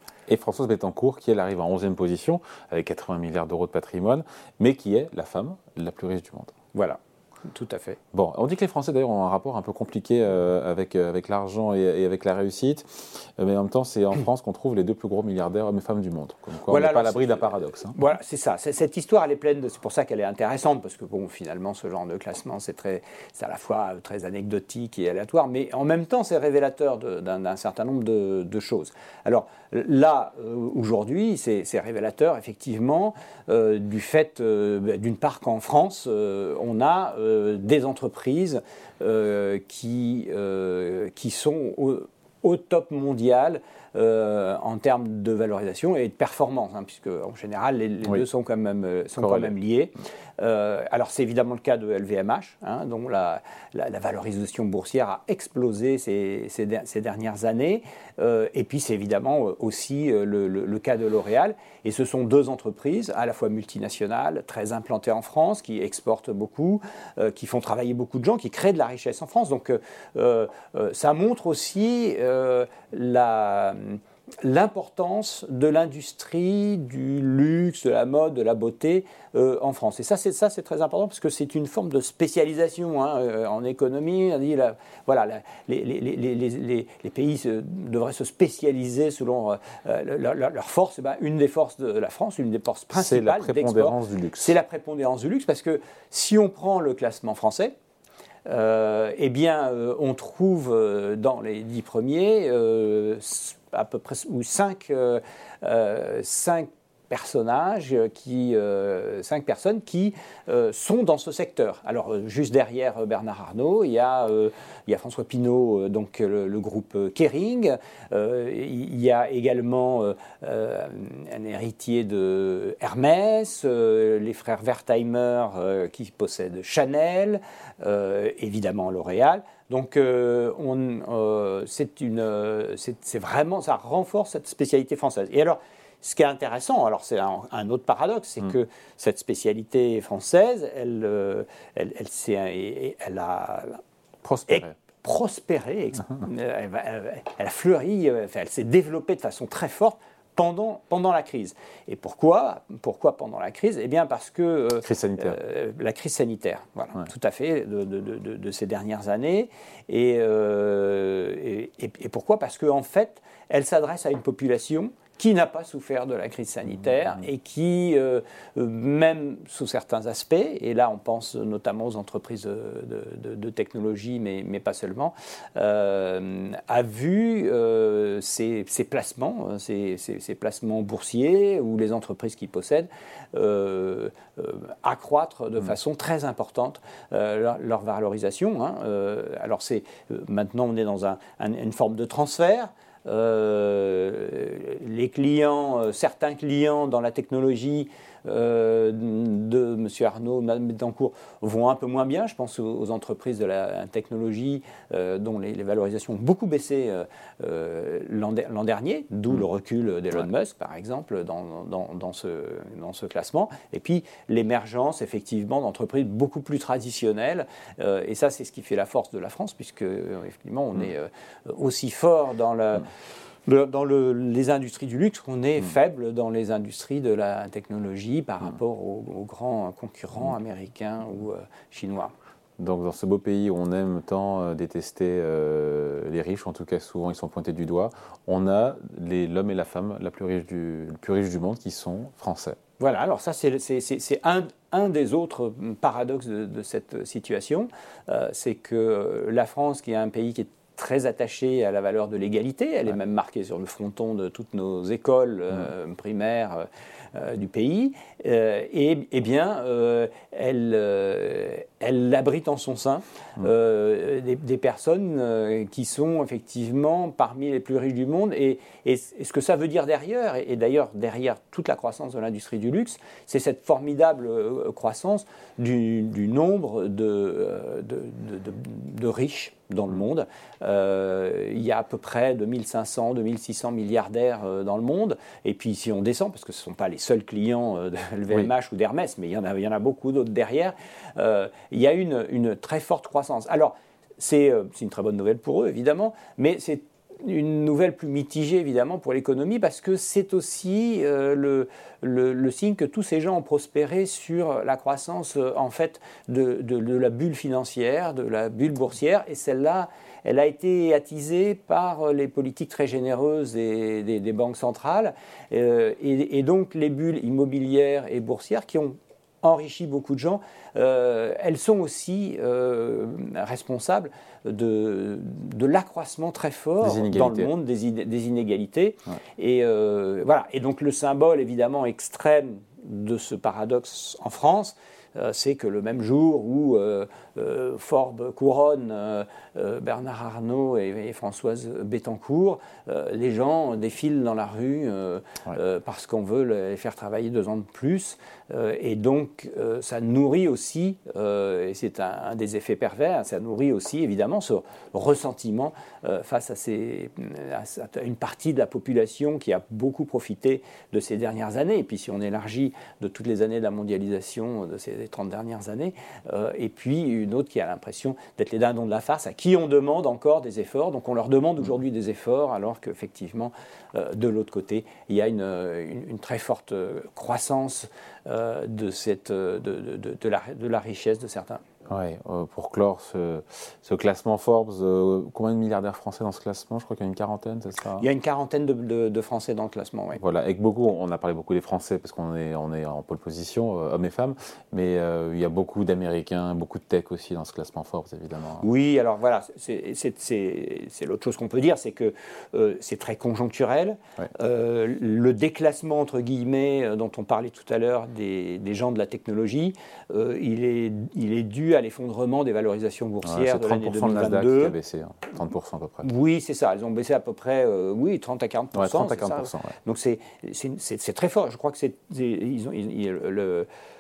et Françoise Bettencourt, qui elle arrive en 11e position avec 80 milliards d'euros de patrimoine, mais qui est la femme la plus riche du monde. Voilà. Tout à fait. Bon, on dit que les Français d'ailleurs ont un rapport un peu compliqué euh, avec, euh, avec l'argent et, avec la réussite, euh, mais en même temps, c'est en France qu'on trouve les deux plus gros milliardaires hommes et femmes du monde. Comme quoi, voilà, on n'est pas à l'abri d'un paradoxe. Hein. Voilà, c'est ça. Cette histoire, elle est pleine de. C'est pour ça qu'elle est intéressante, parce que bon, finalement, ce genre de classement, c'est très, c'est à la fois très anecdotique et aléatoire, mais en même temps, c'est révélateur d'un certain nombre de, de, choses. Alors là, aujourd'hui, c'est révélateur effectivement du fait, d'une part, qu'en France, on a euh, des entreprises euh, qui, euh, qui sont au, top mondial en termes de valorisation et de performance, hein, puisque en général les, deux sont quand même, sont quand même liés. Euh, alors c'est évidemment le cas de LVMH, hein, dont la, valorisation boursière a explosé ces, dernières années. Euh, et puis c'est évidemment euh, aussi le, cas de L'Oréal. Et ce sont deux entreprises, à la fois multinationales, très implantées en France, qui exportent beaucoup, qui font travailler beaucoup de gens, qui créent de la richesse en France. Donc ça montre aussi la l'importance de l'industrie du luxe, de la mode, de la beauté euh, en France. Et ça, c'est ça, c'est très important parce que c'est une forme de spécialisation hein, euh, en économie. On dit voilà, les, les, les, les, pays devraient se spécialiser selon euh, leur, force. Et eh ben, une des forces de la France, une des forces principales, c'est la prépondérance du luxe. C'est la prépondérance du luxe parce que si on prend le classement français. eh bien, on trouve dans les dix premiers à peu près ou cinq, euh, euh, cinq personnages, qui, euh, cinq personnes qui sont dans ce secteur. Alors, juste derrière Bernard Arnault, il y a, il y a François Pinault, donc le, groupe Kering. il y a également un héritier de Hermès, les frères Wertheimer qui possèdent Chanel, évidemment L'Oréal. Donc, euh, euh, c'est vraiment, ça renforce cette spécialité française. Et alors, ce qui est intéressant, alors c'est un, autre paradoxe, c'est mm. que cette spécialité française, elle, euh, elle, elle, elle a prospéré. prospéré elle, elle, a fleuri, elle s'est développée de façon très forte pendant, pendant la crise. Et pourquoi Pourquoi pendant la crise? Eh bien parce que... Euh, crise sanitaire. Euh, la crise sanitaire, voilà, tout à fait, de, de, de, ces dernières années. Euh, et, pourquoi? Parce qu'en en fait, elle s'adresse à une population qui n'a pas souffert de la crise sanitaire et qui, euh, euh, même sous certains aspects, et là on pense notamment aux entreprises de, technologie, mais, mais, pas seulement, euh, a vu ses, placements, ses, placements boursiers ou les entreprises qui possèdent accroître de mmh. façon très importante leur, valorisation. Hein. alors c'est maintenant on est dans une forme de transfert. Euh, les clients, euh, certains clients dans la technologie euh, de M. Arnaud, Mme Betancourt vont un peu moins bien. Je pense aux, entreprises de la technologie dont les, valorisations ont beaucoup baissé l'an dernier, d'où le recul d'Elon Musk, par exemple, dans, dans, ce, dans, ce, classement. Et puis l'émergence, effectivement, d'entreprises beaucoup plus traditionnelles. et ça, c'est ce qui fait la force de la France, puisque, effectivement, on mm. est aussi fort dans la. Dans les industries du luxe, on est hmm. faible dans les industries de la technologie par hmm. rapport aux, grands concurrents hmm. américains ou euh, chinois. Donc dans ce beau pays où on aime tant euh, détester euh, les riches, en tout cas souvent ils sont pointés du doigt, on a l'homme et la femme la plus riche du, le plus riche du monde qui sont français. Voilà, alors ça c'est un, un, des autres paradoxes de, cette situation, c'est que la France, qui est un pays qui est très attachée à la valeur de l'égalité. Elle est même marquée sur le fronton de toutes nos écoles euh, mm. primaires euh, euh, du pays. et, eh bien, elle, elle abrite en son sein mm. des, personnes qui sont effectivement parmi les plus riches du monde. Et, ce que ça veut dire derrière, et, d'ailleurs derrière toute la croissance de l'industrie du luxe, c'est cette formidable croissance du, nombre de, de, de riches dans le monde. Euh, il y a à peu près 2500, 2600 milliardaires euh, dans le monde. Et puis si on descend, parce que ce ne sont pas les seuls clients euh, de LVMH ou d'Hermès, mais il y, en a, il y en a beaucoup d'autres derrière, il y a une, une très forte croissance. Alors, c'est une très bonne nouvelle pour eux, évidemment, mais c'est une nouvelle plus mitigée évidemment pour l'économie parce que c'est aussi le, le, signe que tous ces gens ont prospéré sur la croissance en fait de, la bulle financière, de la bulle boursière et celle-là elle a été attisée par les politiques très généreuses des, des, banques centrales et, et, donc les bulles immobilières et boursières qui ont enrichi beaucoup de gens, euh, elles sont aussi euh, responsables de, de l'accroissement très fort dans le monde des, des inégalités. Et, euh, voilà. et donc le symbole évidemment extrême de ce paradoxe en France, c'est que le même jour où Forbes couronne Bernard Arnault et, Françoise Bettencourt, les gens défilent dans la rue parce qu'on veut les faire travailler deux ans de plus. Euh, et donc, euh, ça nourrit aussi, euh, et c'est un, des effets pervers, ça nourrit aussi évidemment ce ressentiment face à, ces, à, une partie de la population qui a beaucoup profité de ces dernières années. Et puis, si on élargit de toutes les années de la mondialisation de ces 30 dernières années, et puis une autre qui a l'impression d'être les dindons de la farce, à qui on demande encore des efforts. Donc, on leur demande aujourd'hui des efforts, alors qu'effectivement, de l'autre côté, il y a une, une très forte croissance euh, de, cette, de, de, de, la, de la richesse de certains. Ouais, euh, pour clore ce, ce classement Forbes, euh, combien de milliardaires français dans ce classement? Je crois qu'il y a une quarantaine, c'est ça? Il y a une quarantaine de, de, Français dans le classement, oui. Voilà, et beaucoup, on a parlé beaucoup des Français parce qu'on est, on est en pole position, euh, hommes et femmes, mais il y a beaucoup d'Américains, beaucoup de tech aussi dans ce classement Forbes, évidemment. Oui, alors voilà, c'est l'autre chose qu'on peut dire, c'est que c'est très conjoncturel. le déclassement, entre guillemets, dont on parlait tout à l'heure, des, des, gens de la technologie, il, est, il est dû à l'effondrement des valorisations boursières de l'année 2022. qui a baissé, 30% hein. à peu près. Oui, c'est ça. Elles ont baissé à peu près, euh, oui, 30 à 40%. 30 à 40%. Donc c'est très fort. Je crois que c'est ils ont, le,